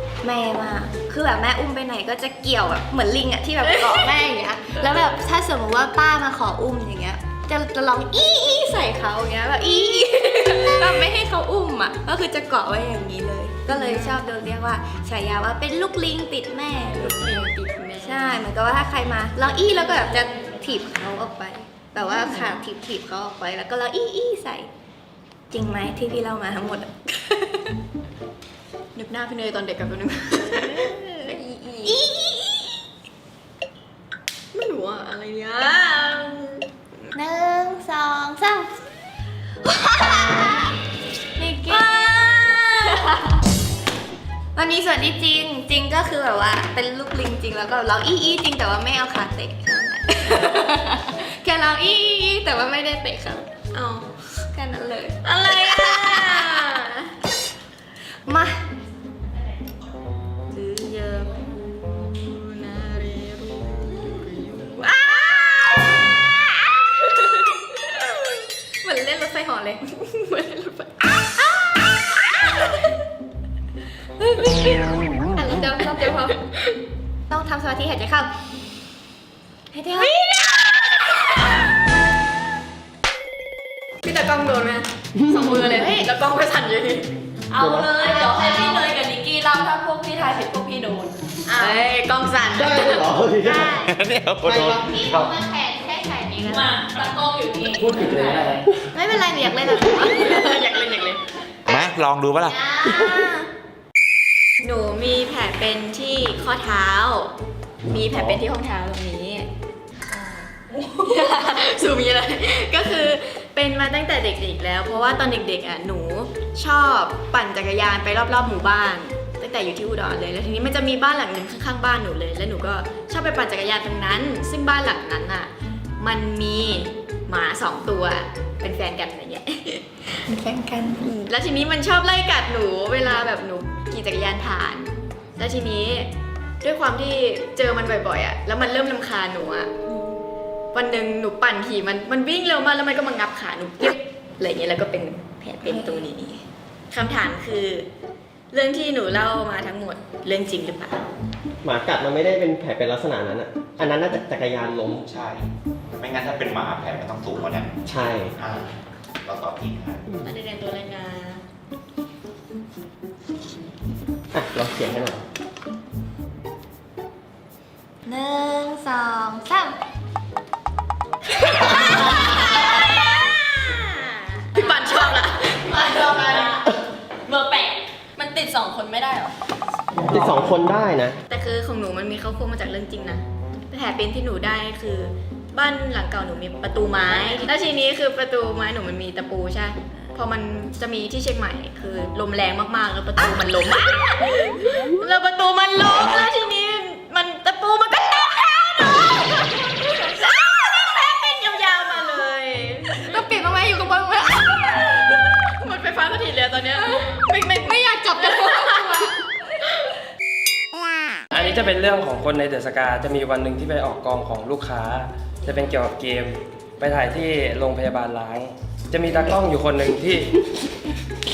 แม่มากคือแบบแม่อุ้มไปไหนก็จะเกี่ยวแบบเหมือนลิงอะที่แบบเกาะแม่อย่างเงี้ย แล้วแบบถ้าสมมติว่าป้ามาขออุ้มอย่างเงี้ย จะจะลองอีอีใส่เขาอย่างเงี้ยแบบอีอีแบบไม่ให้เขาอุ้มอะก็คือจะเกาะไว้อย่างนี้เลย ก็เลยชอบโดนเรียกว่าฉายาว่าเป็นลูกลิงติดแม่ลูกลิงติดแม่ใช่เหมือนกับว่าถ้าใครมาเราอี้แล้วก็แบบจะถีบเขาออกไป แบบว่าขาถีบถีบเขาออกไปแล้วก็เราอี้อี้ใส่ จริงไหมที่พี่เล่ามาทั้งหมดอะ นึกหน้าพี่เนยตอนเด็กกับตัวนึงไม่รู้อะอะไรเนี่ยหนึ่งสองสามนี่กิ๊มันมีส่วนที่จริงจริงก็คือแบบว่าเป็นลูกลิงจริงแล้วก็เราอี้อี้จริงแต่ว่าไม่เอาขาเตะแค่เราอี้อี้อี้แต่ว่าไม่ได้เตะเขาเอาแค่นั้นเลย อะไรอะมา มือเล่นรถไฟเหอเลยเหมือนรถไฟอะรอบเดียวรอบเดียวพอต้องทำสมาธิหายใจเข้าหายใจเข้าพี่ตะกล้องโดนไหมสองมือเลยเฮ้ยแล้วกล้องก็สั่นอยู่นี่เอาเลยเดี๋ยวให้พี่เนยกับนิกกี้เล่าถ้าพวกพี่ทายผิดพวกพี่โดนเฮ้ยกล้องสั่นได้ด้วยเหรอเนี่ยโดนพี่ผมมาแข่ง นแค่แขนนี้นะมาตากล้องอยู่นี่พูดผิดเลยนะไม่เป็นไรหนูอยากเล่นแบบนี้อยากเล่นอยากเล่นมาลองดูปะล่ะ หนูมีแผลเป็นที่ข้อเท้า มีแผลเป็นที่ห้องเท้าตรงนี้ สูมีอะไรก็คือเป็นมาตั้งแต่เด็กๆแล้ว เพราะว่าตอนเด็กๆอะหนูชอบปั่นจักรยานไปรอบๆหมู่บ้าน ตั้งแต่อยู่ที่อุดรเลยแล้วทีนี้มันจะมีบ้านหลังหนึ่งข้างๆบ้านหนูเลย แล้วหนูก็ชอบไปปั่นจักรยานตรงนั้น ซึ่งบ้านหลังนั้นอะ มันมีหมาสองตัวเป็นแฟนกันอะไรเงี้ยแข่งกันแล้วทีนี้มันชอบไล่กัดหนูเวลาแบบหนูขี่จักรยานผ่าน แล้วทีนี้ด้วยความที่เจอมันบ่อยๆอะ แล้วมันเริ่มลำคาญหนูอะ วันหนึ่งหนูปั่นขี่มัน มันวิ่งเร็วมากแล้วมันก็มางับขาหนูเย็บอะไรอย่างเงี้ยแล้วก็เป็นแผลเป็นตรงนี้คำถามคือ เรื่องที่หนูเล่ามาทั้งหมดเรื่องจริงหรือเปล่า หมากัดมันไม่ได้เป็นแผลเป็นลักษณะนั้นอะ อันนั้นน่าจะจักรยานล้มใช่ ไม่งั้นถ้าเป็นหมาแผลมันต้องสูงกว่านี้ใช่ อ่าเราตอบผิดนะอันนี้เรียนตัวอะไรนะอะลองเขียนให้หน่อยหนึ่งสองสามพี่ปันชอบละมาเจอกันเบอร์แปดมันติดสองคนไม่ได้เหรอ ติดสองคนได้นะ แต่คือของหนูมันมีเข้าควงมาจากเรื่องจริงนะ แผลเป็นที่หนูได้คือ บ้านหลังเก่าหนูมีประตูไม้ แล้วทีนี้คือประตูไม้หนูมันมีตะปูใช่ พอมันจะมีที่เชียงใหม่คือลมแรงมากๆ แล้วประตูมันล้มแล้วประตูมันล้มแล้วทีนี้มันตะปูมันก็ตกขาหนูแล้วมันแผลเป็นยาวๆมาเลยก็ปิดมาไว้อยู่กับบนไว้หมดไฟฟ้าสถิตเลยตอนเนี้ยไม่ไม่ไม่อยากจับกันอันนี้จะเป็นเรื่องของคนในเดอะสกาจะมีวันหนึ่งที่ไปออกกองของลูกค้า จะเป็นเกี่ยวกับเกม ไปถ่ายที่โรงพยาบาลล้าง จะมีตากล้องอยู่คนหนึ่งที่